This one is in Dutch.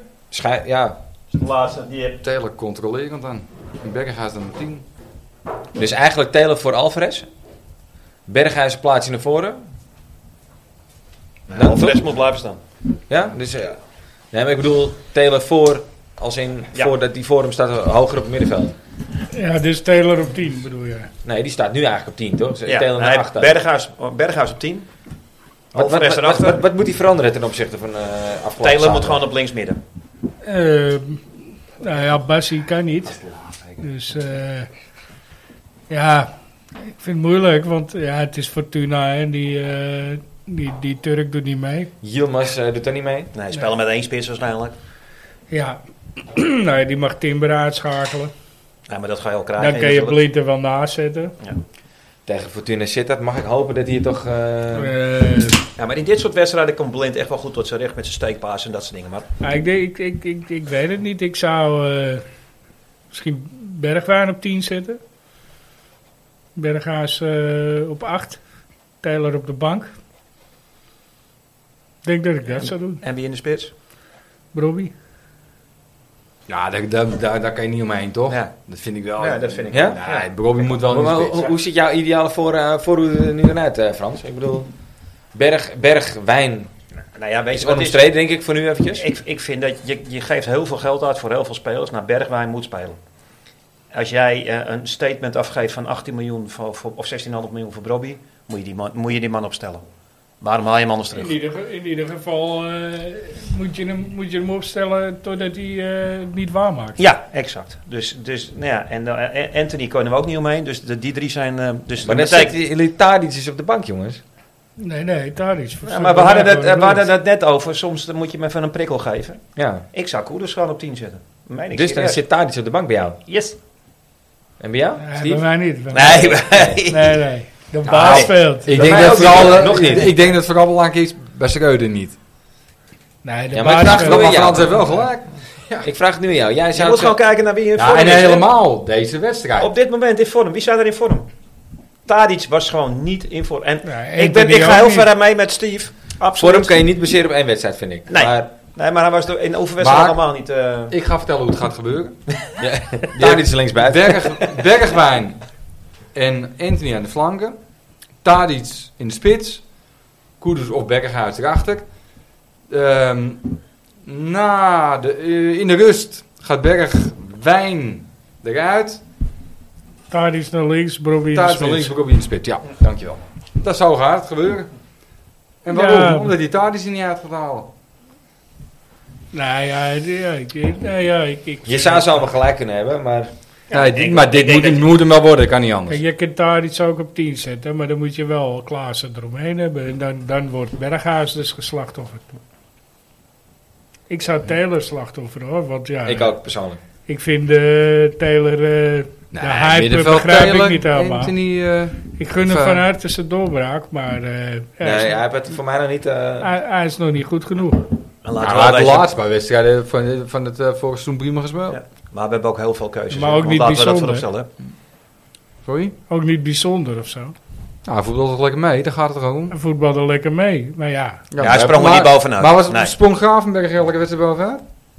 Schij- ja. De laatste, die heb Taylor controlerend dan. En Berghuis dan op 10. Dus eigenlijk Taylor voor Alvarez. Berghuis een plaatsje naar voren. Nou, Fles moet blijven staan. Ja, dus... eh, nee, maar ik bedoel Taylor voor... Als in, Ja. voordat die voor hem staat eh, hoger op het middenveld. Ja, dus Taylor op 10 bedoel je. Nee, die staat nu eigenlijk op 10, toch? Ja, Taylor naar nee, 8 Berghuis, Berghuis op 10. Wat, wat, Alvarez wat, erachter. wat- wat moet hij veranderen ten opzichte van eh afgelopen Taylor moet zaterdag? gewoon op links midden. Ehm, nou ja, Bassi kan niet. Dus eh, ja, ik vind het moeilijk, want ja, het is Fortuna en die, eh, die, die Turk doet niet mee. Yilmaz eh, doet daar niet mee. Nee, spelen met één spits waarschijnlijk. Ja, nou, ja, die mag Timber uitschakelen. Ja, maar dat ga je al krijgen. Dan kun je natuurlijk. Blind er wel naast zetten. Tegen Fortuna Sittard mag ik hopen dat hij toch... Oh eh, Eh, Ja, maar in dit soort wedstrijden komt Blind echt wel goed tot zijn recht met zijn steekpaas en dat soort dingen. Maar nou, ik, denk- ik, ik, ik, ik weet het niet. Ik zou eh, misschien Bergwijn op 10 zetten. Berghuis eh, op 8. Taylor op de bank. Ik denk dat ik dat zou doen. en wie in de spits? Robbie. Ja, daar, daar, daar, daar kan je niet omheen, toch? Ja. Dat vind ik wel. Ja, dat vind ik. Ja? Nee, Bobby moet wel Maar, in de maar spits. hoe, hoe ziet jouw ideale voor, eh, voorhoede er nu dan uit, eh, Frans? Ik bedoel, berg, bergwijn Nou ja, weet is je wat het is? onomstreden, denk ik, voor nu eventjes. Ik, ik vind dat je, je geeft heel veel geld uit voor heel veel spelers. Nou, Bergwijn moet spelen. Als jij eh, een statement afgeeft van 18 miljoen voor, voor- of 16,5 miljoen voor Brobby, moet je die man, moet je die man opstellen. Waarom haal je hem anders In terug? ieder, ge- in ieder geval eh, moet, je hem, moet je hem opstellen totdat hij eh, het niet waarmaakt. Ja, exact. Dus, dus nou ja, en eh, Anthony kon er ook niet omheen. Dus de, die drie zijn. eh, dus maar net dat zit betekent- die- jullie Tadic is op de bank, jongens. Nee, nee, daar is. Ja, maar we hadden, dat, eh, we hadden dat net over. Soms dan moet je me even een prikkel geven. Ja. Ik zou Koeders gewoon op 10 zetten. Meen ik Dus dan serieus. zit Tadic op de bank bij jou. Yes. En bij jou, Nee, bij Steve? mij niet. Bij mij- Nee, nee. Nee, nee. De Nou, baas speelt. Ik Bij denk, mij dat ook niet, vooral, eh, nog niet. ik denk dat vooral belangrijk is bij Schreuder niet. Nee, de Ja, maar baas ik vraag speelt. het Maar wel- ja. Frans heeft wel gelijk. Ik vraag het nu aan jou. Jij Je zou moet gewoon kijken naar wie je in Ja, vorm en is, hè? helemaal deze wedstrijd. Op dit moment in vorm. Wie staat er in vorm? Tadic was gewoon niet in vorm. En Nee, ik, ben, Anthony ik ga heel ook ver aan mee met Steve. Absoluut. Vorm kan je niet baseren op één wedstrijd, vind ik. Nee. Maar Nee, maar hij was door- in de oefenwedstrijd Maar- allemaal niet... eh, Nou, Ik ga vertellen hoe het gaat gebeuren. Tadic is linksbuiten. Berg, Bergwijn en Anthony aan de flanken. Tadic in de spits. Koeders of Berghuis erachter. Ehm, na de, eh, in de rust gaat Bergwijn eruit. Tadic naar links, Brobbey naar Tadic van links. links, ook in de spits. Ja, dankjewel. Dat zou gaat gebeuren. En waarom? Ja. Omdat die Tadic er niet uit gaat halen. Nou ja, ja, ik, ik- nou ja, ik, ik Je zou ze allemaal gelijk kunnen hebben, maar... nee, dit- maar dit moet, hem- moet hem wel worden, kan niet anders. Kijk, je kunt Tadic ook op 10 zetten, maar dan moet je wel Klaassen eromheen hebben. En dan, dan wordt Berghuis dus geslachtoffer. Ik zou Taylor slachtoffer hoor. Want ja, Ik ook persoonlijk. ik vind eh Taylor. eh, de hype middenveld begrijp ik Taylor, niet helemaal. Anthony, eh, Ik gun hem Of, eh, van harte zijn doorbraak, maar eh, hij, is, Nee, hij heeft het voor mij nog niet. eh, hij, hij is nog niet goed genoeg. En nou, laten hij we wel heeft de wezen, laatste paar wedstrijden van, van het eh, vorige seizoen prima gespeeld. Ja. maar we hebben ook heel veel keuzes. Maar hè. ook Want niet laten we dat bijzonder. vooropstellen. hè. Sorry? Ook niet bijzonder of zo. Nou, voetbal toch lekker mee, dan gaat het gewoon. Hij voetbalde lekker mee, maar ja. Ja, hij sprong er maar- niet bovenuit. Maar was, Nee. sprong Gravenberg elke wedstrijd bovenuit?